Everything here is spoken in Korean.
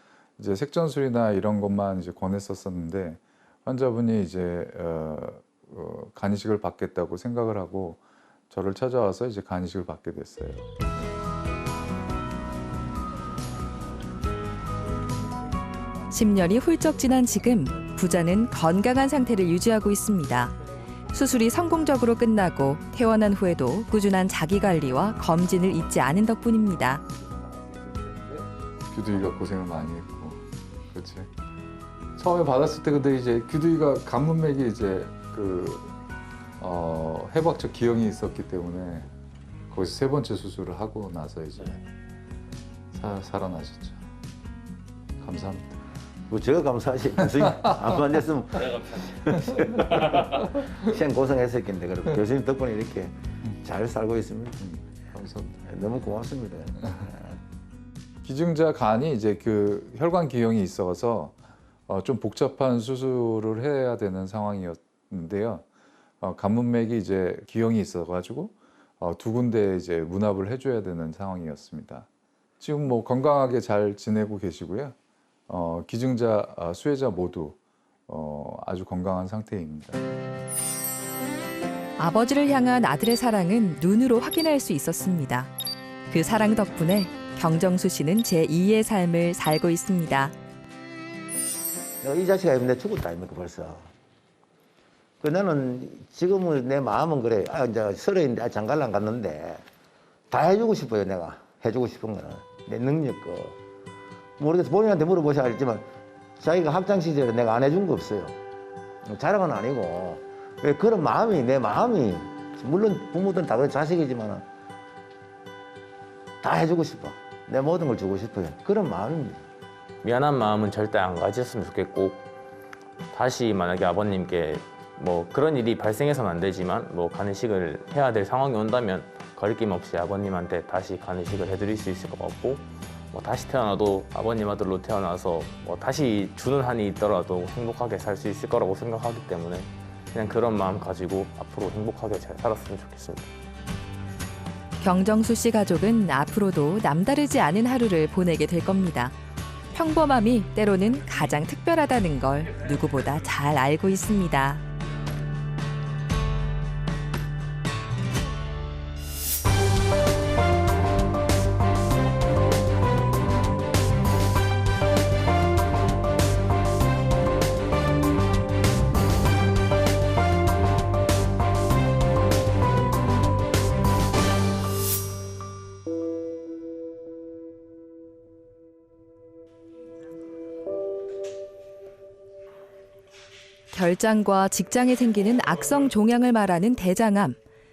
이제 색전술이나 이런 것만 이제 권했었었는데 환자분이 이제 어, 어, 간이식을 받겠다고 생각을 하고 저를 찾아와서 이제 간이식을 받게 됐어요. 십 년이 훌쩍 지난 지금 부자는 건강한 상태를 유지하고 있습니다. 수술이 성공적으로 끝나고 퇴원한 후에도 꾸준한 자기 관리와 검진을 잊지 않은 덕분입니다. 규두이가 고생을 많이 했고, 그렇지. 처음에 받았을 때 근데 이제 규두이가 간문맥이 이제 그 어, 해박적 기형이 있었기 때문에 거기서 세 번째 수술을 하고 나서 이제 사, 살아나셨죠. 감사합니다. 뭐 제가 감사하지. 교수님 안만 됐으면 시간 고생했을 텐데 그리고 교수님 덕분에 이렇게 잘 살고 있습니다. 감사합니다. 너무 고맙습니다. 기증자 간이 이제 그 혈관 기형이 있어서 어, 좀 복잡한 수술을 해야 되는 상황이었는데요. 어, 간문맥이 이제 기형이 있어가지고 어, 두 군데 이제 문합을 해줘야 되는 상황이었습니다. 지금 뭐 건강하게 잘 지내고 계시고요. 어, 기증자, 아, 수혜자 모두 어, 아주 건강한 상태입니다. 아버지를 향한 아들의 사랑은 눈으로 확인할 수 있었습니다. 그 사랑 덕분에 경정수 씨는 제2의 삶을 살고 있습니다. 이 자식아 내 죽었다 아닙니까 벌써. 그 나는 지금은 내 마음은 그래. 아 이제 서러인데 아, 장가를 안 갔는데 다 해주고 싶어요 내가 해주고 싶은 거는 내 능력 거. 모르겠어 본인한테 물어보셔야 알지만 자기가 학창 시절에 내가 안 해준 거 없어요. 자랑은 아니고 왜 그런 마음이 내 마음이 물론 부모들은 다 그런 자식이지만 다 해주고 싶어. 내 모든 걸 주고 싶어요. 그런 마음입니다. 미안한 마음은 절대 안 가졌으면 좋겠고 다시 만약에 아버님께 뭐 그런 일이 발생해서는 안 되지만 뭐 간이식을 해야 될 상황이 온다면 거리낌 없이 아버님한테 다시 간이식을 해드릴 수 있을 것 같고 뭐 다시 태어나도 아버님 아들로 태어나서 뭐 다시 주는 한이 있더라도 행복하게 살 수 있을 거라고 생각하기 때문에 그냥 그런 마음 가지고 앞으로 행복하게 잘 살았으면 좋겠습니다. 경정수 씨 가족은 앞으로도 남다르지 않은 하루를 보내게 될 겁니다. 평범함이 때로는 가장 특별하다는 걸 누구보다 잘 알고 있습니다. 결장과 직장에 생기는 악성 종양을 말하는 대장암.